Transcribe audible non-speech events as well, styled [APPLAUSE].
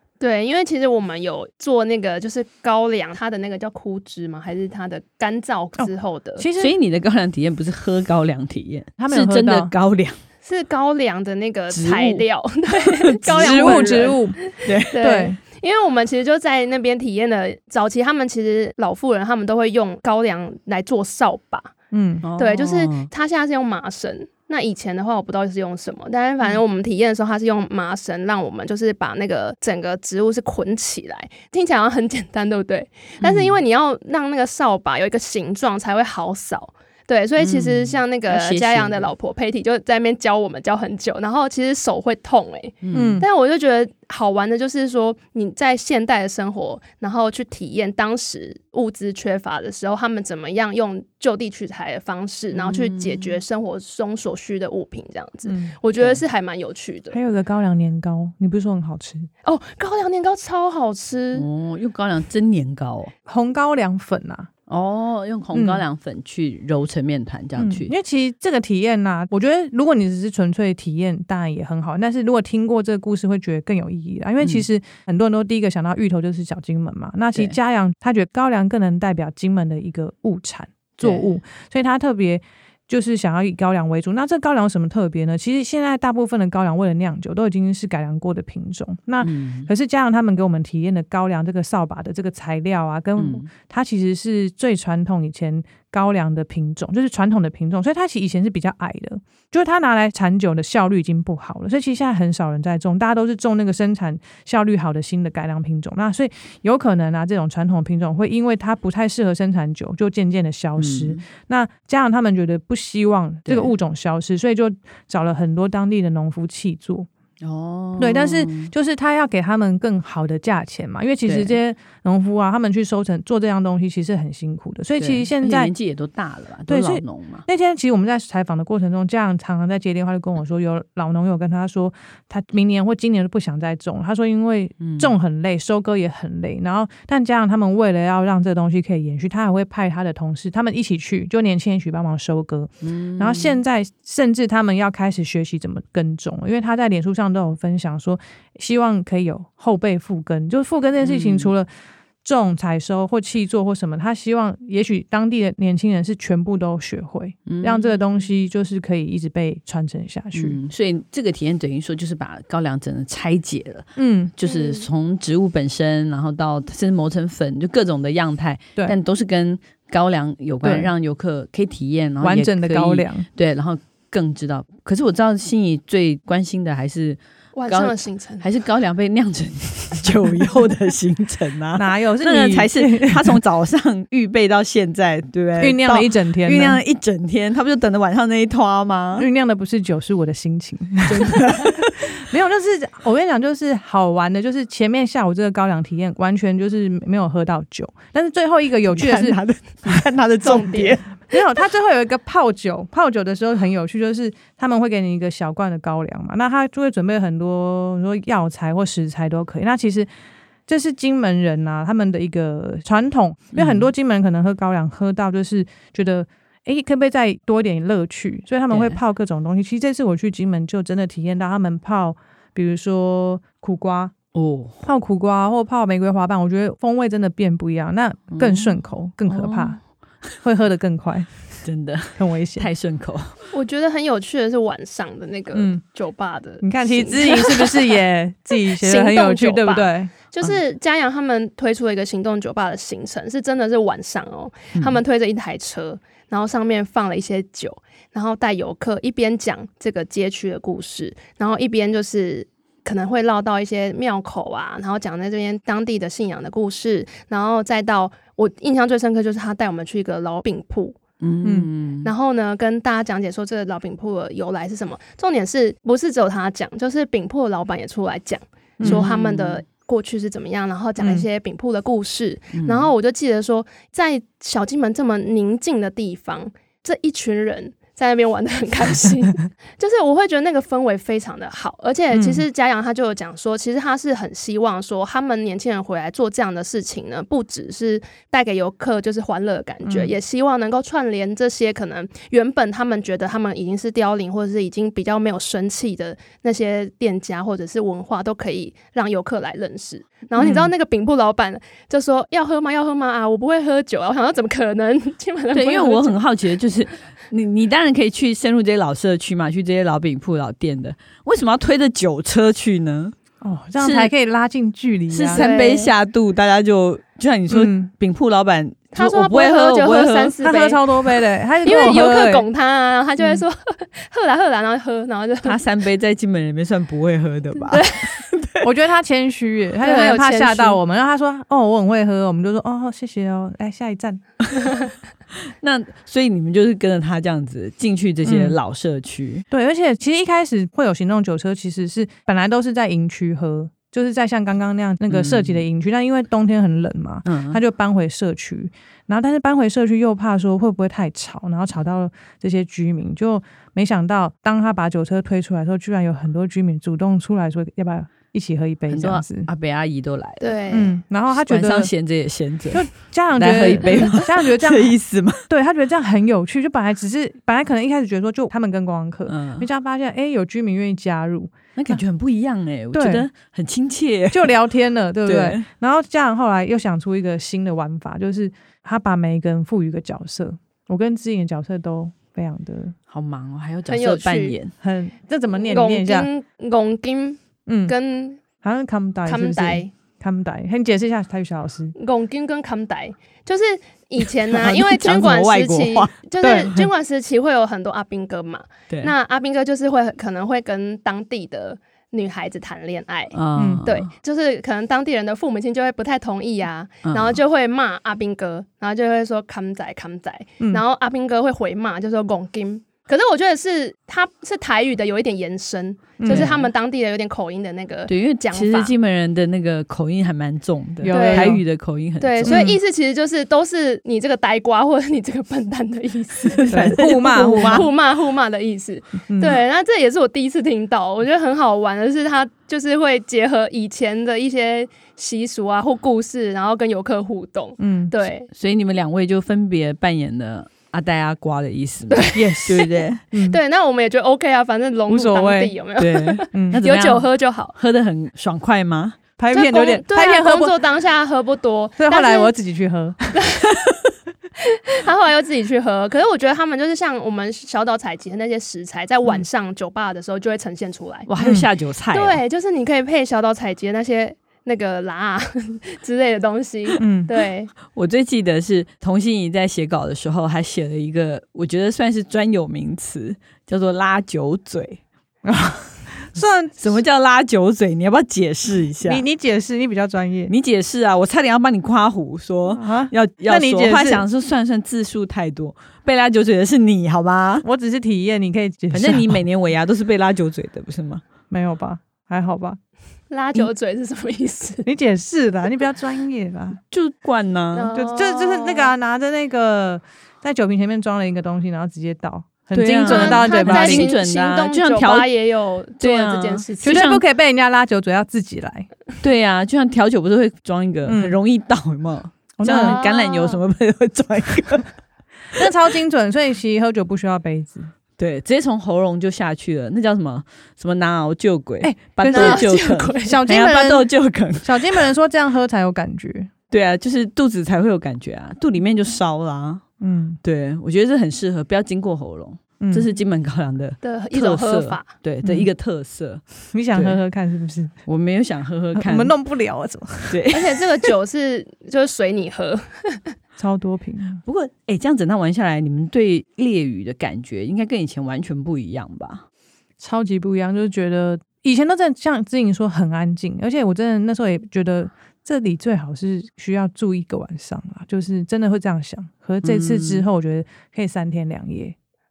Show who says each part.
Speaker 1: 对，因为其实我们有做那个，就是高粱，它的那个叫枯枝吗？还是它的干燥之后的？
Speaker 2: [LAUGHS] 其实
Speaker 3: 所以你的高粱体验不是喝高粱体验，
Speaker 2: 他们有
Speaker 3: 是
Speaker 2: 喝
Speaker 3: 真的
Speaker 2: 到
Speaker 3: 高粱，
Speaker 1: 是高粱的那个
Speaker 3: 植物
Speaker 1: 材
Speaker 2: [LAUGHS]
Speaker 1: 料，对，高粱
Speaker 2: 植
Speaker 1: 本
Speaker 2: 物
Speaker 1: 人
Speaker 2: 植物，
Speaker 1: 对。
Speaker 2: 对，
Speaker 1: 因为我们其实就在那边体验了，早期他们其实老妇人他们都会用高粱来做扫把，
Speaker 2: 嗯，
Speaker 3: 哦
Speaker 1: 对，就是他现在是用麻绳。那以前的话，我不知道是用什么，但是反正我们体验的时候，它是用麻绳让我们就是把那个整个植物是捆起来，听起来好像很简单，对不对？
Speaker 3: 嗯
Speaker 1: 但是因为你要让那个扫把有一个形状才会好扫。对，所以其实像那
Speaker 3: 要
Speaker 1: 个
Speaker 3: 斜斜
Speaker 1: 嘉阳的
Speaker 3: 的
Speaker 1: 老婆佩蒂就在那边教我们教很久，然后其实手会痛诶、欸
Speaker 3: 嗯
Speaker 2: 嗯
Speaker 1: [LAUGHS] 但我就觉得好玩的就是说，你在现代的生活，然后去体验当时物资缺乏的时候，他们怎么样用就地取材的方式，然后去解决生活中所需的物品，这样子。
Speaker 2: 嗯
Speaker 1: 我觉得是还蛮有趣的
Speaker 2: 还有一个高粱年糕，你不是说很好吃？
Speaker 1: 哦，高粱年糕超好吃，
Speaker 3: 哦，用高粱蒸年糕哦。
Speaker 2: 红高粱粉啊，
Speaker 3: 哦，用红高粱粉去揉成面团，这样去
Speaker 2: 嗯因。为其实这个体验呐、我觉得如果你只是纯粹体验，当然也很好。但是如果听过这个故事，会觉得更有意义啦。因为其实很多人都第一个想到芋头就是小金门嘛。那其实
Speaker 3: 嗯对
Speaker 2: 嘉阳他觉得高粱更能代表金门的一个物产作物，所以他特别。就是想要以高粱为主，那这高粱有什么特别呢？其实现在大部分的高粱为了酿酒都已经是改良过的品种。那
Speaker 3: 嗯
Speaker 2: 可是嘉阳他们给我们体验的高粱这个扫把的这个材料啊，跟
Speaker 3: 嗯
Speaker 2: 它其实是最传统以前高粱的品种，就是传统的品种，所以它其实以前是比较矮的，就是它拿来产酒的效率已经不好了，所以其实现在很少人在种，大家都是种那个生产效率好的新的改良品种。那所以有可能啊，这种传统品种会因为它不太适合生产酒，就渐渐的消失。
Speaker 3: 嗯
Speaker 2: 那加上他们觉得不希望这个
Speaker 3: 对
Speaker 2: 物种消失，所以就找了很多当地的农夫弃作。
Speaker 3: 哦，
Speaker 2: 对，但是就是他要给他们更好的价钱嘛，因为其实
Speaker 3: 对
Speaker 2: 这些农夫啊，他们去收成做这样东西其实很辛苦的，所以其实
Speaker 3: 对嗯
Speaker 2: 现
Speaker 3: 而且
Speaker 2: 在
Speaker 3: 年纪也都大了吧，都
Speaker 2: 对所
Speaker 3: 老
Speaker 2: 以
Speaker 3: 农嘛，
Speaker 2: 那天其实我们在采访的过程中，这样常常在接电话就跟我说，有老农友跟他说，他明年或今年都不想再种了，他说因为
Speaker 3: 嗯
Speaker 2: 种很累，收割也很累，然后但加上他们为了要让这个东西可以延续，他还会派他的同事他们一起去，就年轻人一起帮忙收割，
Speaker 3: 嗯
Speaker 2: 然后现在甚至他们要开始学习怎么耕种，因为他在脸书上都有分享说，希望可以有后辈复耕，就是复耕这件事情，
Speaker 3: 嗯
Speaker 2: 除了种、采收或弃作或什么，他希望也许当地的年轻人是全部都学会，
Speaker 3: 嗯
Speaker 2: 让这个东西就是可以一直被传承下去。
Speaker 3: 嗯，所以这个体验等于说就是把高粱整个拆解了，
Speaker 2: 嗯，
Speaker 3: 就是
Speaker 1: 嗯
Speaker 3: 从植物本身，然后到甚至磨成粉，就各种的样态，
Speaker 2: 对
Speaker 3: 但都是跟高粱有关，
Speaker 2: 对
Speaker 3: 让游客可以体验，然后也
Speaker 2: 完整的
Speaker 3: 可以
Speaker 2: 高，粱，
Speaker 3: [LAUGHS] 对，然后更知道。可是我知道心仪最关心的还
Speaker 2: [LAUGHS]
Speaker 3: 是
Speaker 1: 晚
Speaker 3: 高
Speaker 1: 上的行程
Speaker 3: 还是高粱被酿成酒釉的行程
Speaker 2: [LAUGHS]
Speaker 3: 啊，
Speaker 2: 哪有
Speaker 3: 那
Speaker 2: 是
Speaker 3: 个
Speaker 2: 你
Speaker 3: 才是他从早上预备到现在，对不对？
Speaker 2: 呃酝酿了一整天
Speaker 3: 到酝
Speaker 2: 呢，
Speaker 3: 酿了一整天，他不就等着晚上那一拖吗？
Speaker 2: 酝酿的不是酒，是我的心情。 [LAUGHS] 没有，就是我跟你讲，就是好玩的，就是前面下午这个高粱体验完全就是没有喝到酒，但是最后一个有趣的
Speaker 3: 看
Speaker 2: 是，
Speaker 3: 他的，看他的重点，
Speaker 2: 没有，它最后有一个泡酒，泡酒的时候很有趣，就是他们会给你一个小罐的高粱嘛，那他就会准备很多说药材或食材都可以。那其实。这是金门人呐、他们的一个传统，因为很多金门人可能喝高粱喝到就是觉得，诶，可不可以再多一点乐趣？所以他们会
Speaker 3: 对
Speaker 2: 泡各种东西。其实这次我去金门就真的体验到他们泡，比如说苦瓜，
Speaker 3: 哦，
Speaker 2: 泡苦瓜或泡玫瑰花瓣，我觉得风味真的变不一样，那更顺口，更可怕，
Speaker 3: 哦
Speaker 2: 会喝得更快，
Speaker 3: 真 [LAUGHS] 的
Speaker 2: 很危险。
Speaker 3: 太顺 [LAUGHS] 口。
Speaker 1: 我觉得很有趣的是晚上的那个
Speaker 2: 嗯
Speaker 1: 酒吧的行程，
Speaker 2: 你看，其实知颖是不是也
Speaker 1: [LAUGHS]
Speaker 2: 自己觉得很有趣，
Speaker 1: 行
Speaker 2: 对
Speaker 1: 动酒
Speaker 2: 不
Speaker 1: 吧
Speaker 2: 对？
Speaker 1: 就是嘉阳他们推出了一个行动酒吧的行程，是真的是晚上哦，
Speaker 3: 嗯
Speaker 1: 他们推着一台车，然后上面放了一些酒，然后带游客一边讲这个街区的故事，然后一边就是。可能会绕到一些庙口啊，然后讲在这边当地的信仰的故事，然后再到我印象最深刻就是他带我们去一个老饼铺，
Speaker 3: 嗯，
Speaker 1: 然后呢，跟大家讲解说这个老饼铺的由来是什么。重点是不是只有他讲，就是饼铺的老板也出来讲，
Speaker 2: 嗯
Speaker 1: 说他们的过去是怎么样，然后讲一些饼铺的故事。
Speaker 2: 嗯
Speaker 1: 然后我就记得说，在小金门这么宁静的地方，这一群人。在那边玩的很开
Speaker 2: [LAUGHS]
Speaker 1: 心，就是我会觉得那个氛围非常的好，
Speaker 2: 嗯
Speaker 1: 而且其实嘉阳他就有讲说，其实他是很希望说他们年轻人回来做这样的事情呢，不只是带给游客就是欢乐的感觉，
Speaker 2: 嗯
Speaker 1: 也希望能够串联这些可能原本他们觉得他们已经是凋零，或者是已经比较没有生气的那些店家或者是文化，都可以让游客来认识。然后你知道
Speaker 2: 嗯
Speaker 1: 那个饼铺老板就说要喝吗？要喝吗？啊，我不会喝酒啊！我想说怎么可能？ [LAUGHS] 基本上
Speaker 3: 对，因为我很好奇的就是， [LAUGHS] 你你当然可以去深入这些老社区嘛，去这些老饼铺、老店的，为什么要推着酒车去呢？
Speaker 2: 哦，这样
Speaker 3: 是
Speaker 2: 才可以拉近距离、啊。
Speaker 3: 是三杯下肚，大家就就像你说，
Speaker 2: 嗯
Speaker 3: 饼铺老板
Speaker 1: 他说
Speaker 3: 我
Speaker 1: 他
Speaker 3: 不
Speaker 1: 不
Speaker 3: 会
Speaker 1: 会喝，
Speaker 3: 我
Speaker 1: 就
Speaker 3: 不会
Speaker 1: 喝
Speaker 3: 喝
Speaker 1: 三四
Speaker 2: 他
Speaker 1: 杯
Speaker 2: 喝。超多杯的，他
Speaker 1: 因为游客
Speaker 2: 拱
Speaker 1: 拱他、啊，他就会说、 [LAUGHS] 喝啦喝啦，然后喝，然后就
Speaker 3: 嗯他三杯在金门人里面算不会喝的吧？
Speaker 2: 我觉得他谦虚耶，他
Speaker 1: 对
Speaker 2: 有点
Speaker 1: 有
Speaker 2: 怕
Speaker 1: 谦
Speaker 2: 吓
Speaker 1: 虚
Speaker 2: 到我们。然后他说：“哦，我很会喝。”我们就说：“哦，谢谢哦，哎，下一站。
Speaker 3: 那所以你们就是跟着他这样子进去这些
Speaker 2: 嗯
Speaker 3: 老社区”，
Speaker 2: 对，而且其实一开始会有行动酒车，其实是本来都是在营区喝，就是在像刚刚那样那
Speaker 1: 嗯
Speaker 2: 个设计的营区。但因为冬天很冷嘛，
Speaker 3: 嗯，
Speaker 2: 他就搬回社区。然后但是搬回社区又怕说会不会太吵，然后吵到这些居民。就没想到当他把酒车推出来的时候，居然有很多居民主动出来说要不要一起喝一杯
Speaker 3: 很
Speaker 2: 这
Speaker 3: 多
Speaker 2: 样子。
Speaker 3: 阿伯阿姨都来了，
Speaker 1: 对，
Speaker 2: 嗯，然后他觉
Speaker 3: 晚
Speaker 2: 得
Speaker 3: 上闲着也闲着，
Speaker 2: 家长觉
Speaker 3: 来喝一
Speaker 2: 得。嗯
Speaker 3: 杯吗？
Speaker 2: 家长觉得这
Speaker 3: [LAUGHS]
Speaker 2: 样
Speaker 3: 这意思吗？
Speaker 2: 对他觉得这样很有趣，就本来只是本来可能一开始觉得说就他们跟观光客，
Speaker 3: 嗯
Speaker 2: 就，这样发现哎、诶有居民愿意加入，
Speaker 3: 那感觉很不一样哎、我
Speaker 2: 对
Speaker 3: 觉得很亲切、
Speaker 1: [LAUGHS]
Speaker 2: 就聊天了，对不对？
Speaker 3: 对
Speaker 2: 然后家长后来又想出一个新的玩法，就是他把每一个人赋予一个角色，我跟知颖的角色都非常的
Speaker 3: 好忙哦，还有角
Speaker 1: 很
Speaker 3: 色
Speaker 1: 有趣
Speaker 3: 扮演，
Speaker 2: 很，这怎么念？你
Speaker 1: 拱
Speaker 2: 念一下，
Speaker 1: 金拱金
Speaker 2: 嗯，
Speaker 1: 跟
Speaker 2: 好像 come die
Speaker 3: 啊
Speaker 2: 是
Speaker 1: 康
Speaker 2: 不是
Speaker 1: 代，
Speaker 2: come die？你解释一下台语小老师，
Speaker 1: 拱金跟康代，就是以前呢、
Speaker 3: [LAUGHS] 好
Speaker 1: 因为
Speaker 3: 你讲什
Speaker 1: 军
Speaker 3: 么
Speaker 1: 管
Speaker 3: 外
Speaker 1: 时
Speaker 3: 国
Speaker 1: 期
Speaker 3: 话，
Speaker 1: 就是军管时期会有很多阿兵哥嘛，
Speaker 3: 对，
Speaker 1: 那阿兵哥就是会可能会跟当地的女孩子谈恋爱。
Speaker 3: 嗯
Speaker 2: 嗯
Speaker 1: 对，就是可能当地人的父母亲就会不太同意啊，
Speaker 3: 嗯
Speaker 1: 然后就会骂阿兵哥，然后就会说康仔康仔，
Speaker 2: 嗯
Speaker 1: 然后阿兵哥会回骂，就说拱金。可是我觉得是他是台语的有一点延伸，
Speaker 2: 嗯
Speaker 1: 就是他们当地的有点口音的那个
Speaker 3: 对，因为
Speaker 1: 讲
Speaker 3: 其实
Speaker 1: 法
Speaker 3: 金门人的那个口音还蛮重的，
Speaker 2: 有
Speaker 1: 对
Speaker 3: 台语的口音很重，
Speaker 1: 对，
Speaker 2: 重
Speaker 1: 所以意思其实就是都是你这个呆瓜或者你这个笨蛋的意思，
Speaker 2: [LAUGHS] 对互骂互骂，
Speaker 1: 互骂互骂的意思。
Speaker 2: 嗯，
Speaker 1: 对，那这也是我第一次听到，我觉得很好玩的是，它就是会结合以前的一些习俗啊或故事，然后跟游客互动。
Speaker 2: 嗯，
Speaker 1: 对，
Speaker 3: 所以你们两位就分别扮演了阿呆阿瓜的意思
Speaker 1: [LAUGHS]
Speaker 3: 嘛，yes, 对不对？
Speaker 2: 嗯，
Speaker 1: 对，那我们也觉得 OK 啊，反正融
Speaker 2: 无
Speaker 1: 入
Speaker 2: 所
Speaker 1: 当
Speaker 2: 谓
Speaker 1: 地有没有？
Speaker 3: 对， [LAUGHS] 那
Speaker 2: 嗯，
Speaker 3: 怎么
Speaker 1: 有
Speaker 3: 样
Speaker 1: 酒，喝就好。
Speaker 3: 喝的很爽快吗？
Speaker 2: 拍
Speaker 1: 就
Speaker 2: 片有点，
Speaker 1: 工
Speaker 2: 拍
Speaker 1: 对
Speaker 2: 片
Speaker 1: 啊，
Speaker 2: 喝不
Speaker 1: 工，作当下喝不
Speaker 2: [LAUGHS]
Speaker 1: 多，
Speaker 2: 所以后
Speaker 1: 但
Speaker 2: 来
Speaker 1: 是
Speaker 2: 我自己去
Speaker 1: [LAUGHS]
Speaker 2: 喝，
Speaker 1: 他后来又自己去喝。可是我觉得他们就是像我们小岛采集的那些食材，在晚上酒吧的时候就会呈现出来。
Speaker 3: 哇，还有下酒菜、
Speaker 2: 嗯
Speaker 3: 哦，
Speaker 1: 嗯对，就是你可以配小岛采集的那些那个辣 [LAUGHS] 啊之类的东西。
Speaker 2: 嗯， [LAUGHS]
Speaker 1: 对，
Speaker 3: 我最记得是童心怡在写稿的时候，还写了一个我觉得算是专有名词，叫做“拉酒嘴
Speaker 2: 算”。
Speaker 3: 什么叫拉酒嘴？你要不要解释一下？
Speaker 2: 你你解释，你比较专业。
Speaker 3: 你解释啊！我差点要帮你夸胡说，
Speaker 2: 啊，
Speaker 3: 要要
Speaker 2: 那你
Speaker 3: 说
Speaker 2: 解，释
Speaker 3: 话想说算算字数太多，被拉酒嘴的是你，好吧？
Speaker 2: 我只是体验，你可以解释。
Speaker 3: 反正你每年尾牙都是被拉酒嘴的，不是吗？
Speaker 2: [LAUGHS] 没有吧？还好吧？
Speaker 1: 拉酒嘴是什么意思？
Speaker 2: 你解释啦，你比较专业啦。
Speaker 3: [LAUGHS] 就惯呢、
Speaker 2: 嗯
Speaker 1: 哦
Speaker 2: 就就就是那个、啊、拿着那个在酒瓶前面装了一个东西，然后直接倒，很精准的
Speaker 3: 啊
Speaker 2: 倒到
Speaker 3: 对
Speaker 2: 嘴
Speaker 3: 他
Speaker 2: 巴
Speaker 1: 嗯在
Speaker 3: 精
Speaker 2: 里
Speaker 1: 行，
Speaker 3: 准的啊
Speaker 1: 行动
Speaker 3: 就像
Speaker 1: 酒
Speaker 3: 调
Speaker 1: 吧也有做了这件事
Speaker 3: 对
Speaker 1: 情
Speaker 2: 绝
Speaker 3: 啊。
Speaker 2: 对
Speaker 3: 像
Speaker 2: 不可以被人家拉酒嘴，要自己来。
Speaker 3: 对呀、就像调酒不是会装一个，
Speaker 2: 嗯
Speaker 3: 很容易倒，有没有？
Speaker 2: 哦
Speaker 3: 像
Speaker 2: 那
Speaker 1: 样
Speaker 3: 橄榄油什么不是会装一个？
Speaker 2: 那超精准，所以其实喝酒不需要杯子。
Speaker 3: [LAUGHS] 对，直接从喉咙就下去了，那叫什么什么拿熬救鬼，
Speaker 2: 哎
Speaker 3: 巴
Speaker 2: 可
Speaker 3: 豆
Speaker 2: 是
Speaker 3: 救
Speaker 1: 救
Speaker 3: 梗，
Speaker 1: 鬼
Speaker 2: 小
Speaker 3: 等
Speaker 2: 金
Speaker 3: 一下巴
Speaker 2: 门
Speaker 3: 豆救梗，
Speaker 2: 小金门人说这样喝才有感觉，
Speaker 3: 对啊，就是肚子才会有感觉啊，肚里面就烧啦、
Speaker 2: 嗯，
Speaker 3: 对，我觉得这很适合，不要经过喉咙，
Speaker 2: 嗯
Speaker 3: 这是金门高粱的
Speaker 1: 的一
Speaker 3: 特
Speaker 1: 种喝
Speaker 3: 色
Speaker 1: 法。，
Speaker 3: 对的一个特色。
Speaker 2: 你想喝喝看是不是？
Speaker 3: 我没有想喝喝
Speaker 2: 呃我
Speaker 3: 看，
Speaker 2: 们弄不了啊，怎么？
Speaker 3: 对。
Speaker 1: 而且这个酒是就是随你喝， [LAUGHS]
Speaker 2: 超多瓶，
Speaker 3: 不过，哎、这样整趟玩下来，你们对烈屿的感觉应该跟以前完全不一样吧？
Speaker 2: 超级不一样，就是觉得以前都在像之颖说很安静，而且我真的那时候也觉得这里最好是需要住一个晚上啦，就是真的会这样想。可是这次之后，我觉得可以三天两夜，